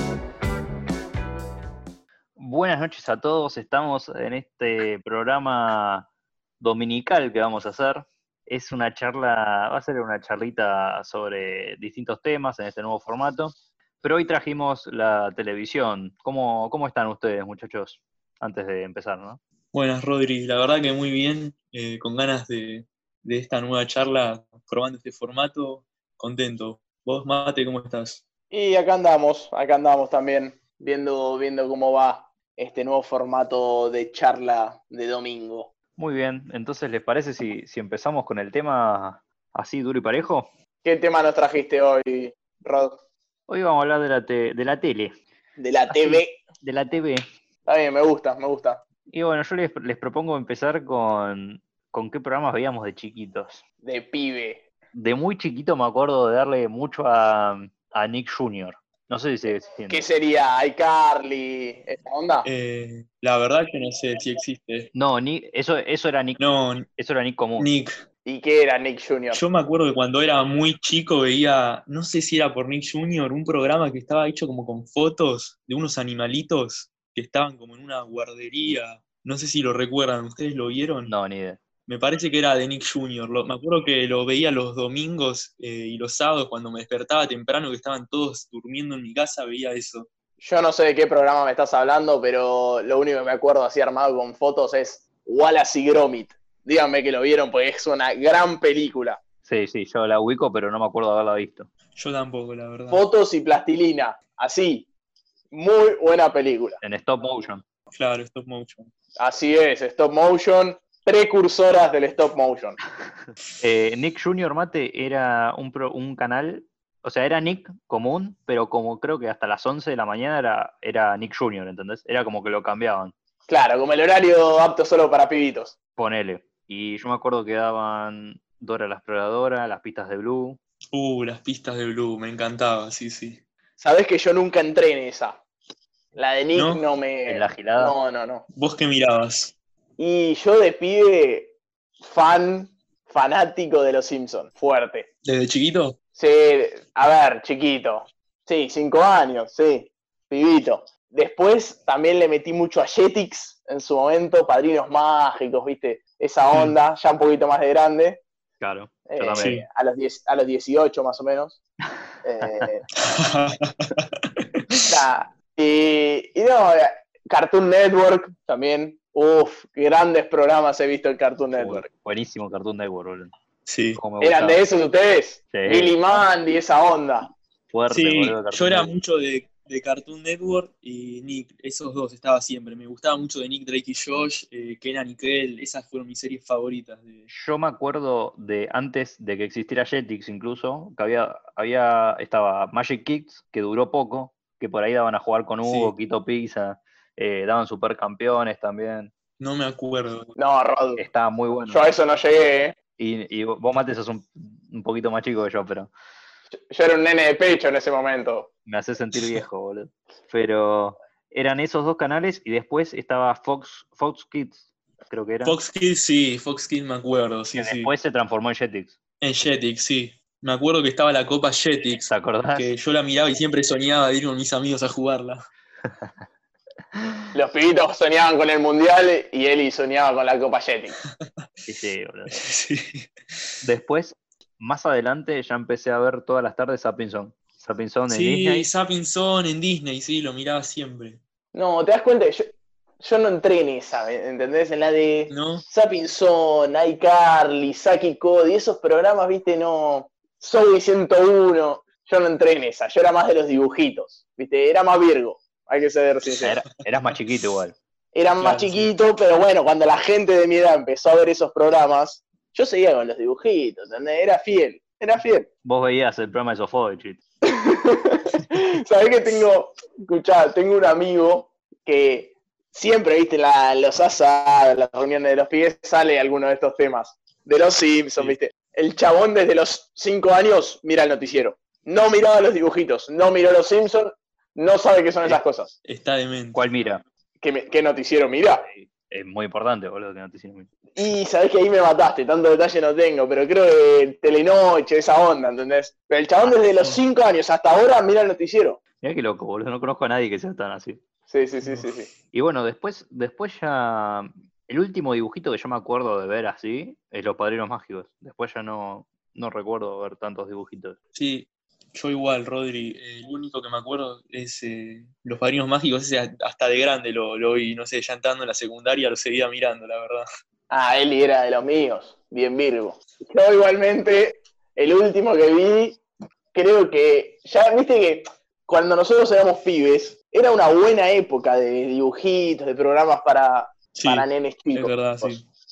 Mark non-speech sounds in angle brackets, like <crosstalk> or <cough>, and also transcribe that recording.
Buenas noches a todos, estamos en este programa dominical que vamos a hacer. Es una charla, va a ser una charlita sobre distintos temas en este nuevo formato. Pero hoy trajimos la televisión. ¿Cómo, cómo están ustedes, muchachos? Antes de empezar, ¿no? Buenas, Rodri. La verdad que muy bien, eh, con ganas de, de esta nueva charla, probando este formato, contento. Vos, Mate, ¿cómo estás? Y acá andamos, acá andamos también, viendo, viendo cómo va este nuevo formato de charla de domingo. Muy bien, entonces, ¿les parece si, si empezamos con el tema así duro y parejo? ¿Qué tema nos trajiste hoy, Rod? Hoy vamos a hablar de la, te- de la tele, De la Así. TV. de la TV. Está bien, me gusta, me gusta. Y bueno, yo les, les propongo empezar con, con qué programas veíamos de chiquitos. De pibe. De muy chiquito me acuerdo de darle mucho a, a Nick Jr. No sé si se ¿Qué entiende. sería? iCarly, esa onda. Eh, la verdad que no sé si existe. No, Nick- eso, eso era Nick, No, eso era Nick común. Nick. ¿Y qué era Nick Jr.? Yo me acuerdo que cuando era muy chico veía, no sé si era por Nick Jr., un programa que estaba hecho como con fotos de unos animalitos que estaban como en una guardería. No sé si lo recuerdan, ¿ustedes lo vieron? No, ni idea. Me parece que era de Nick Jr. Lo- me acuerdo que lo veía los domingos eh, y los sábados cuando me despertaba temprano que estaban todos durmiendo en mi casa, veía eso. Yo no sé de qué programa me estás hablando, pero lo único que me acuerdo así armado con fotos es Wallace y Gromit. Díganme que lo vieron, porque es una gran película. Sí, sí, yo la ubico, pero no me acuerdo de haberla visto. Yo tampoco, la verdad. Fotos y plastilina, así. Muy buena película. En stop motion. Claro, stop motion. Así es, stop motion, precursoras del stop motion. Eh, Nick Jr. Mate era un, pro- un canal, o sea, era Nick común, pero como creo que hasta las 11 de la mañana era, era Nick Jr., ¿entendés? Era como que lo cambiaban, Claro, como el horario apto solo para pibitos. ponele. Y yo me acuerdo que daban Dora la Exploradora, las pistas de Blue. Uh, las pistas de Blue, me encantaba, sí, sí. Sabés que yo nunca entré en esa. La de Nick ¿No? no, me. En la gilada. no, no, no. ¿Vos qué mirabas? Y yo de pibe, fan, fanático de los Simpsons, fuerte. ¿Desde chiquito? <laughs> Sí, a ver, chiquito. Sí, cinco años, sí, pibito. Después también le metí mucho a Jetix en su momento, Padrinos Mágicos, ¿viste? Esa onda, ya un poquito más de grande, Claro. eh, Mm. Yo también. Sí. a, los 10 a los 18 más <laughs> o menos. Eh, Nah, Y, y no, eh, Cartoon Network también. Uf, grandes programas he visto en Cartoon Network. Bu- Buenísimo Cartoon Network, boludo. sí. Cómo me ¿Eran gustaba. de esos ustedes? Sí. Billy Mandy, esa onda. Fuerte, Sí, boludo, Cartoon yo era Network. mucho de, de Cartoon Network y Nick, esos dos estaba siempre. Me gustaba mucho de Nick Drake y Josh, eh, Kenan y Kel, esas fueron mis series favoritas. De... Yo me acuerdo de antes de que existiera Jetix incluso, que había, había, estaba Magic Kids, que duró poco, que por ahí daban a jugar con Hugo, Sí. Quito Pizza, eh, daban supercampeones también. No me acuerdo. No, Rod, Estaba muy bueno. yo a eso no llegué, ¿eh? Y, y vos, Mate, sos un, un poquito más chico que yo, pero Yo era un nene de pecho en ese momento. me hace <laughs> sentir viejo, boludo. Pero eran esos dos canales y después estaba Fox, Fox Kids, creo que era. Fox Kids, sí, Fox Kids me acuerdo, sí, que sí. después se transformó en Jetix. En Jetix, sí. Me acuerdo que estaba la Copa Jetix, ¿Te acordás? que yo la miraba y siempre soñaba de ir con mis amigos a jugarla. <laughs> Los pibitos soñaban con el mundial y Eli soñaba con la Copa Yeti. Sí, sí, boludo. sí. Después, más adelante, ya empecé a ver todas las tardes Sapinson. Sapinson de Sí, Disney. Sapinson en Disney, sí, lo miraba siempre. No, ¿te das cuenta? Yo, yo no entré en esa, ¿me- ¿entendés? En la de ¿No? Sapinson, iCarly, Saki Cody, esos programas, viste, no. Soy 101. Yo no entré en esa, yo era más de los dibujitos, viste, era más Virgo, hay que ser sincero. Era- eras más chiquito igual. Era más Claro, sí. chiquito, pero bueno, cuando la gente de mi edad empezó a ver esos programas, yo seguía con los dibujitos, ¿entendés? Era fiel, era fiel. Vos veías el programa de Sofovich. Sabés que tengo, escuchá, tengo un amigo que siempre, viste, en la, los asados, las reuniones de los pibes, sale alguno de estos temas. De los Simpsons, Sí. viste. El chabón desde los 5 años mira el noticiero. No miraba los dibujitos, no miró los Simpsons, no sabe qué son esas cosas. Está demente. ¿Cuál mira? ¿Qué, me- qué noticiero mira? Es muy importante, boludo, que no te sirve. Y sabés que ahí me mataste, tanto detalle no tengo, pero creo que Telenoche, esa onda, ¿entendés? Pero el chabón desde los 5 años hasta ahora mira el noticiero. Mirá qué loco, boludo. No conozco a nadie que sea tan así. Sí, sí, sí, sí, sí. Y bueno, después, después ya. El último dibujito que yo me acuerdo de ver así es Los Padrinos Mágicos. Después ya no, no recuerdo ver tantos dibujitos. Sí, yo igual, Rodri. eh, lo único que me acuerdo es eh, Los Padrinos Mágicos, ese a- hasta de grande lo, lo vi, no sé, ya entrando en la secundaria lo seguía mirando, la verdad. Ah, Eli era de los míos, bien Virgo. Yo igualmente, el último que vi, creo que, ya viste que cuando nosotros éramos pibes, era una buena época de dibujitos, de programas para, Sí, para nenes es chicos. verdad, sí.